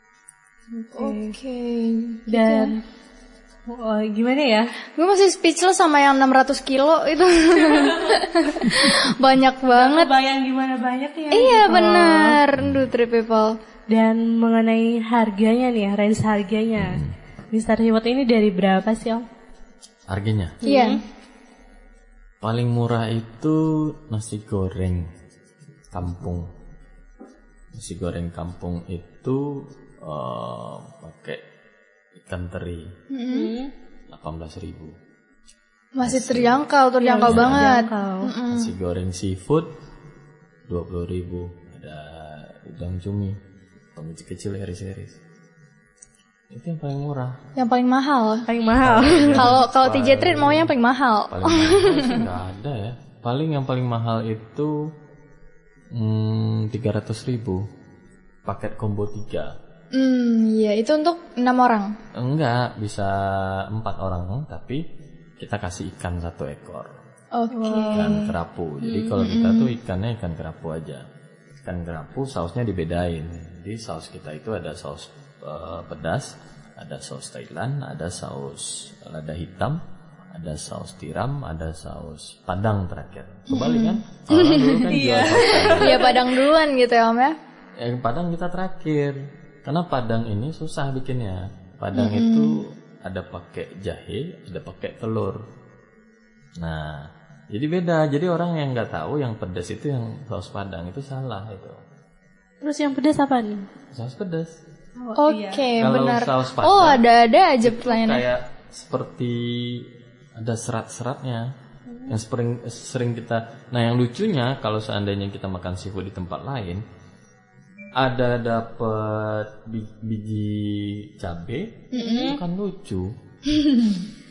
Oke. Dan oh, gimana ya? Gue masih speechless sama yang 600 kilo itu. Banyak banget. Bayang gimana banyaknya? Iya gitu. benar. Aduh, three people. Dan mengenai harganya nih, range harganya. Mister Seafood ini dari berapa sih om? Harganya Iya. Paling murah itu nasi goreng kampung. Nasi goreng kampung itu eh, pakai ikan teri. delapan belas ribu. Masih terjangkau, terjangkau banget. Kau. Nasi goreng seafood dua puluh ribu. Ada udang cumi, udang kecil-kecil iris-iris. Itu yang paling murah. Yang paling mahal. Paling mahal. Kalau kalau TJ Treat mau yang paling mahal. Paling mahal sih nggak ada ya. Paling yang paling mahal itu tiga ratus ribu. Paket combo 3 Hmm, iya itu untuk enam orang. Enggak, bisa empat orang, tapi kita kasih ikan satu ekor. Oke. Ikan kerapu. Jadi kalau kita tuh ikannya ikan kerapu aja. Ikan kerapu sausnya dibedain. Jadi saus kita itu ada saus eh, pedas, ada saus Thailand, ada saus lada hitam, ada saus tiram, ada saus padang terakhir. Kebalik kan? Dulu kan jual saus padang. Iya padang duluan gitu ya Om ya. Yang padang kita terakhir. Karena padang ini susah bikinnya. Padang itu ada pakai jahe, ada pakai telur. Nah, jadi beda. Jadi orang yang nggak tahu yang pedas itu yang saus padang itu salah itu. Terus yang pedas apa nih? Saus pedas. Oke Kalau benar. saus padang, Oh ada-ada aja pertanyaannya. Kayak seperti ada serat-seratnya yang sering sering kita. Nah, yang lucunya kalau seandainya kita makan seafood di tempat lain, ada dapat bi- biji cabe, itu kan lucu.